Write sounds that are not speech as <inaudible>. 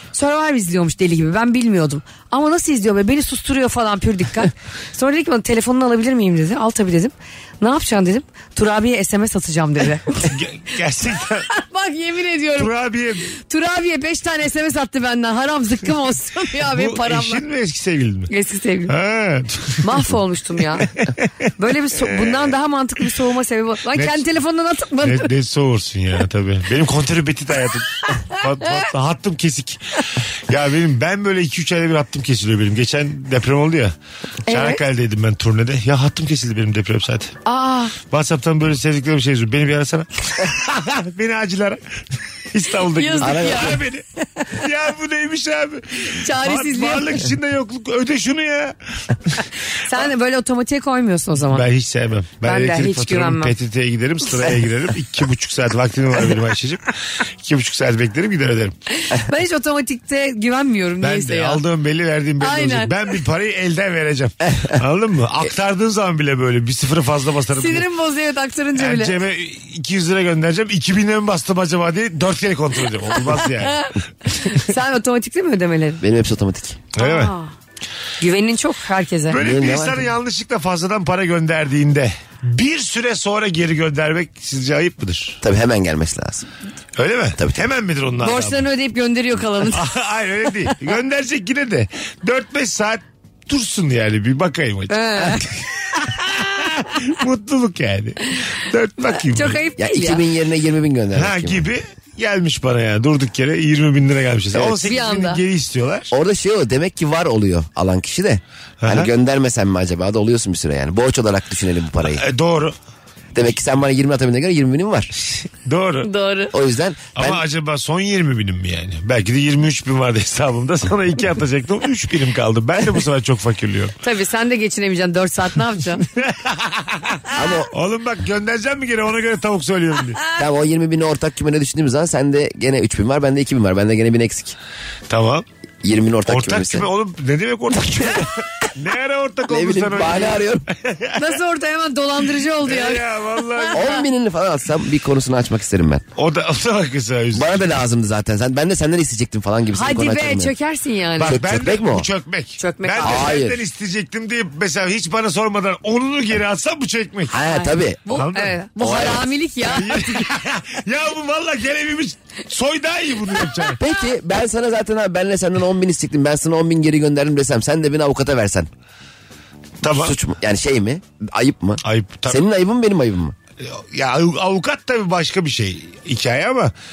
Survivor izliyormuş deli gibi. Ben bilmiyordum. Ama nasıl izliyor böyle? Beni susturuyor falan <laughs> pür dikkat. Sonra dedi ki bana telefonunu alabilir miyim dedi. Al tabii dedim. Ne yapacaksın dedim. Turabi'ye SMS <laughs> atacağım dedi. Ge- Gerçekten <laughs> Bak yemin ediyorum. Turabiye Turabi'ye 5 tane SMS attı benden. Haram zıkkım olsun ya benim bu paramla. eşin mi eski sevgilin mi? Eski sevgilim. Ha. <laughs> Mahvolmuştum ya. Böyle bir so- bundan daha mantıklı bir soğuma sebebi. var. Lan Ne- kendi telefonundan atıp mı? Ne, ne soğursun ya tabii. Benim kontrbetit <laughs> hayatım. Pat, pat, hattım kesik. Ya benim ben böyle 2-3 ayda bir hattım kesiliyor benim. Geçen deprem oldu ya. Evet. Çanakkale'deydim ben turnede. Ya hattım kesildi benim deprem saati. Aa, Whatsapp'tan böyle sevdiklerim şey yazıyor. Beni bir <laughs> arasana. beni acılara. İstanbul'daki. Yazık Ara ya. ara beni. Ya bu neymiş abi? Çaresizliğe. Var- Varlık içinde yokluk. Öde şunu ya. sen de böyle otomatiğe koymuyorsun o zaman. Ben hiç sevmem. Ben, Ben de elektrik hiç faturamı güvenmem. PTT'ye giderim sıraya girerim. İki buçuk saat vaktim var benim Ayşe'cim. İki buçuk saat beklerim gider öderim. Ben hiç otomatikte güvenmiyorum Ben neyse de ya. aldığım belli verdiğim belli Aynen. olacak. Ben bir parayı elden <laughs> vereceğim. Anladın mı? Aktardığın zaman bile böyle bir sıfırı fazla basarım. diye. Sinirim bozuyor evet aktarınca Yani bile. Cem'e 200 lira göndereceğim. 2000 lira mı bastım acaba diye dört kere kontrol edeceğim. Olmaz <laughs> yani. Sen otomatikte mi ödemelerin? Benim hepsi otomatik. Öyle mi? Aa, Güvenin çok herkese. Böyle Benim bir de var insana tabii. yanlışlıkla fazladan para gönderdiğinde bir süre sonra geri göndermek sizce ayıp mıdır? Tabii hemen gelmesi lazım. Öyle mi? Tabii. Hemen midir onun adabı? Borçlarını ödeyip gönderiyor kalanını. <laughs> Hayır öyle değil. Gönderecek yine de 4-5 saat dursun yani bir bakayım hocam. He. <laughs> Mutluluk yani. Dört bakayım. çok bir. ayıp Ya değil 2000 ya. yerine 20 bin göndermek Ha gibi. gibi gelmiş bana ya. Durduk yere 20 bin lira gelmiş. Evet. 18 bin Bir anda. geri istiyorlar. Orada şey o demek ki var oluyor alan kişi de. Aha. Hani göndermesen mi acaba da oluyorsun bir süre yani. Borç olarak düşünelim bu parayı. E, doğru. Demek ki sen bana 20 atabildiğine göre 20 binim var. Doğru. Doğru. O yüzden ben Ama acaba son 20 binim mi yani? Belki de 23 bin vardı hesabımda. <laughs> Sana 2 atacaktım. 3 binim kaldı. Ben de bu sefer çok fakirliyorum. Tabii sen de geçinemeyeceksin 4 saat ne yapacaksın? ama Oğlum bak göndereceğim mi geri ona göre tavuk söylüyorum diye. tamam o 20 bini ortak kümene düşündüğüm zaman sende gene 3 bin var bende 2 bin var bende gene bin eksik. tamam. 20 bin ortak, Ortak kümesi. küme oğlum ne demek ortak <laughs> küme? ne ara ortak Ne oldun sen bileyim öyle? <laughs> bahane arıyorum. Nasıl orada hemen dolandırıcı oldu Ya, ya. ya vallahi. 10 binini falan atsam bir konusunu açmak isterim ben. O da, o da bak mesela yüzü. Bana da lazımdı zaten. Sen, ben de senden isteyecektim falan gibi. Hadi be çökersin yani. Bak Çök- ben çökmek de, mi o? Bu çökmek. Çökmek ben de abi. Hayır. senden isteyecektim deyip mesela hiç bana sormadan onunu geri atsam bu çökmek. Ha tabii. Bu, Anladın mı? evet, bu haramilik ya. <laughs> ya bu valla gelevimi soy daha iyi bunu yapacağım. Peki ben sana zaten abi benle senden 10 bin isteyecektim. Ben sana 10 bin geri gönderdim desem sen de beni avukata versen. tamam. Suç mu? Yani şey mi? Ayıp mı? Ayıp, tabii. Senin ayıbın benim ayıbım mı? Ya av- avukat tabii başka bir şey hikaye ama